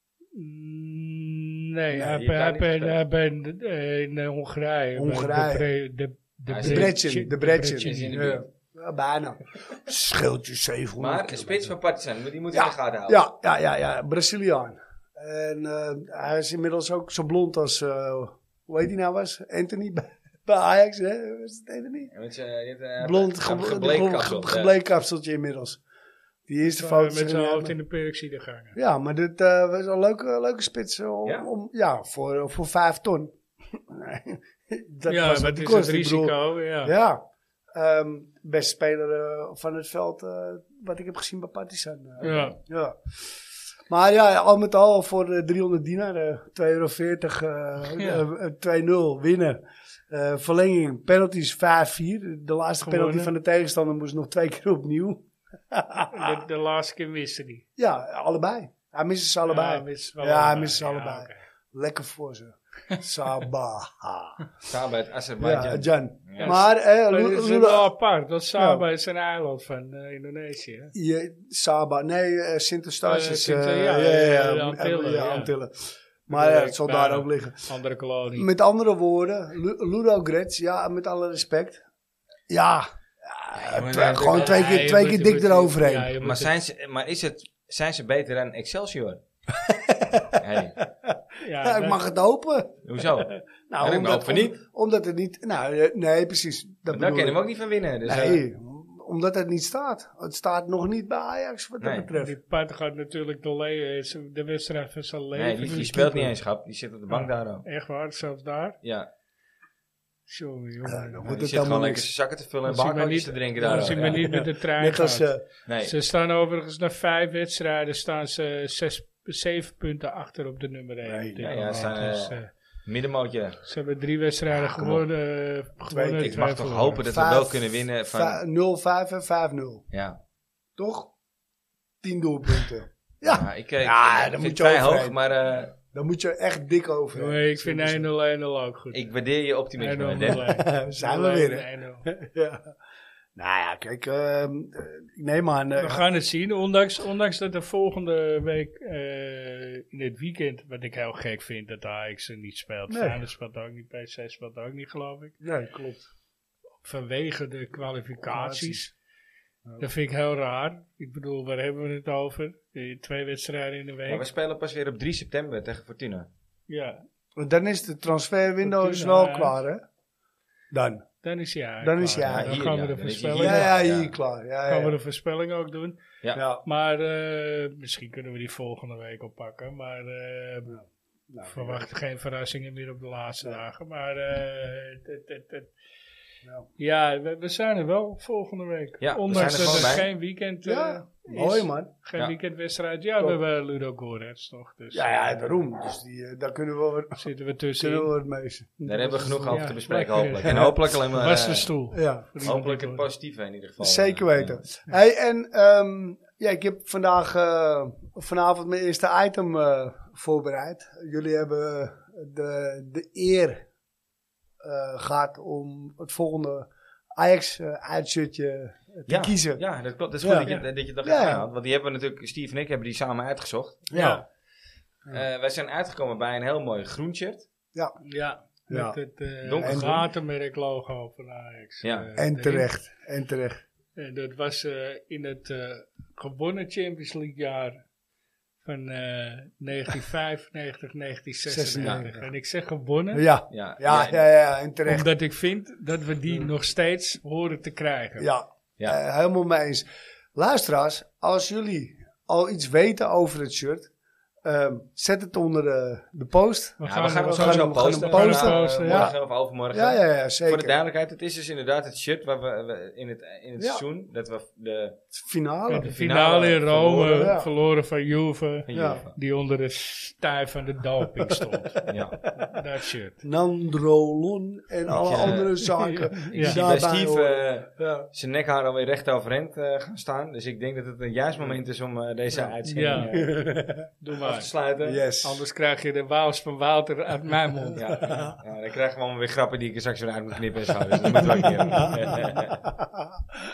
Mm, Nee, hij die heeft daar hij- niet hij- gespeeld. hij bent eh, in eh, Hongarije. bij Hongarije. De, Bre- de, de, Hij is De in- Bretchen. De Bretchen. Bretchen is in de Ja. buurt. Ja, bijna. Scheeltje 700 Maar de spits van Partizan, maar die moet je Ja. in de gaten houden. Ja, ja, ja, ja. Braziliaan. En eh, hij is inmiddels ook zo blond als, eh, hoe heet die nou was? Anthony bij, bij Ajax, hè? Was het Anthony? En met z'n- die heeft, eh, blond, een ge gebleekt gebleekt kapsel, kapseltje, ja. inmiddels. Die eerste Waar foto. hij Met zijn hoofd in de perk de gangen. Ja, maar dit eh, was een leuke, leuke spits. eh, Om, Ja? om- ja, voor, voor vijf ton. dat ja, maar was wat het die is kost, het ik bedoel, risico. ja. Ja. Ehm beste speler eh, van het veld eh, wat ik heb gezien bij Partizan. eh. ja. Ja. Maar ja, al met al voor de 300 dinar, eh, 2,40 euro, eh, eh, 2-0 winnen. Eh, verlenging, penalties 5-4. De laatste penalty Gewonnen. van de tegenstander moest nog twee keer opnieuw. De, de laatste keer miste die. Ja, allebei. Hij mist ze allebei. Ja, miste wel Ja, hij miste ze Ja, allebei. oké. Lekker voor ze. Sabaha. eh, Samen met Ja, Azerbeidzjan. Jan. Ja. Maar eh, Maar Lu- dit is Lu- wel apart, want Saba is een eiland van eh, Indonesië. hè? Je- Saba, nee, eh, Sint Eustatius. Eh, Sint- eh, ja, ja, ja, ja, de Antillen, ja, ja. Antillen. Maar ja, het zal daar Bijna. ook liggen. Andere kolonie. Met andere woorden, Lu- Ludo Gretz, ja, met alle respect. Ja, Ja, maar twee- dat- gewoon twee Ja, keer, je twee moet- keer je dik moet- eroverheen. ja, je moet Maar, het- zijn ze, maar is het, zijn ze beter dan Excelsior? hey, ja, Ja, ik dat- mag het hopen. hoezo? Nou, ik hoop van om- niet. Omdat het niet, nou, eh, nee, precies. Dat Want daar bedoel kunnen ik. we ook niet van winnen. Dus, eh, Nee, omdat het niet staat. Het staat nog niet bij Ajax, wat dat Nee. betreft. Die part gaat natuurlijk de, le- eh, is de wedstrijd van zijn leven. nee, die, die speelt niet eens, grap. Die zit op de Oh. bank daar al. Echt waar, zelfs daar. Ja, Sorry, Ja, jongen. dan die wordt het zit gewoon helemaal lekker zijn niks. zakken te vullen en Als hij maar barcodes niet- te drinken daar. Als al. je maar Ja. niet met de trein Net als, gaat. eh, Nee, Ze staan overigens na vijf wedstrijden staan ze zes, zeven punten achter op de nummer 1. Nee, ja, ja, ze zijn, eh, middenmootje. ze hebben drie wedstrijden Ah, kom op. gewonnen. eh, gewonnen Ik mag toch verloren. hopen dat we Vijf- wel kunnen winnen va- van... 0-5 en 5-0, Ja, toch? 10 doelpunten. ja. Ja, ik, ik, Ja, ik daar vind moet het je vrij overheen. hoog, maar eh, daar moet je echt dik over. Dus Nee, ik vind 1-0 1-0 ook goed. ik waardeer je optimisme. 1-0 Dennis. gelijk. Zijn we weer, hè? 1-0. ja. Nou ja, kijk, ehm, eh, ik neem aan. eh, We gaan het zien, ondanks, ondanks dat er volgende week eh, in het weekend, wat ik heel gek vind, dat Ajax er niet speelt. Nee. Feyenoord speelt ook niet, PSV speelt ook niet, geloof ik. nee, klopt. Vanwege de kwalificaties. Dat vind ik heel raar. Ik bedoel, waar hebben we het over? Eh, Twee wedstrijden in de week. Maar we spelen pas weer op 3 september tegen Fortuna. Ja, Want dan is de transferwindow Fortuna, is wel hè? klaar, hè? Dan. dan is hij Dan is hij klaar. Dan hier, gaan ja. we de Dan is hij voorspelling, hier. Ja, ja, ja. hier klaar. Ja, gaan we ja. de voorspelling ook doen. ja. Maar eh, misschien kunnen we die volgende week oppakken. Maar eh Nou, verwacht geen verrassingen meer op de laatste Nee. dagen. Maar eh, het- het- het- Ja. ja, we, we zijn er wel volgende week. Ja, we Ondanks zijn er dat er gewoon bij. geen weekend eh, Ja, is. mooi man. Geen Ja. weekendwedstrijd. Ja, we Klopt. hebben Ludo Gorets nog. Dus, Ja, ja, eh, daarom. Dus die, eh, daar kunnen we wat Zitten we tussenin. kunnen we wat mee. Daar hebben we genoeg over ja, te bespreken, lekker. hopelijk. En hopelijk alleen maar. Was eh, de stoel. Ja, Voor iemand hopelijk die het door- positieve in ieder geval. zeker eh, weten. Hey, en ehm, ja, ik heb vandaag, eh, vanavond mijn eerste item eh, voorbereid. Jullie hebben eh, de, de eer eh, gehad om het volgende Ajax-uitshirtje eh, te Ja, kiezen. Ja, dat klopt. Dat is Ja. goed dat je, dat je dat Ja. gedaan had. Want die hebben we natuurlijk, Steve en ik hebben die samen uitgezocht. Ja. Eh, wij zijn uitgekomen bij een heel mooi groen shirt. Ja, Ja. met het uh, Donker groen. gatenmerk-logo van Ajax. Ja. eh, En erin. terecht. En terecht. En dat was eh, in het eh, gewonnen Champions League jaar van eh 1995, 1996. En ik zeg gewonnen, Ja, Ja, ja, ja, ja, en terecht. omdat ik vind dat we die nog steeds horen te krijgen. Ja, Ja. Eh, helemaal mee eens. Luisteraars, als jullie al iets weten over het shirt, ehm, zet het onder de, de post. We Ja, gaan, we gaan hem we gaan sowieso hem- we gaan hem posten. posten. Ja, Posten, ja. Morgen of overmorgen. Ja, ja, ja zeker. Voor de duidelijkheid, het is dus inderdaad het shirt waar we, we in het, in het Ja. seizoen, dat we de Finale. met de de finale in Rome, verloren, verloren, ja. van Juve, van Ja. Juve. die onder de stijf van de doping stond. Ja. dat shirt. Nandrolon en alle eh, andere zaken. Ik Ja. zie bij Daarbij Steve horen. eh, Ja. zijn nekhaar alweer recht overeind eh, gaan staan. Dus ik denk dat het een juist moment is om eh, deze Ja. uitzending eh, Doe af te maar. sluiten. Yes. Anders krijg je de waals van Wouter uit mijn mond. Ja, ja. Ja, dan krijgen we allemaal weer grappen die ik er straks weer uit moet knippen en zo. Dus dat moeten we ook niet hebben.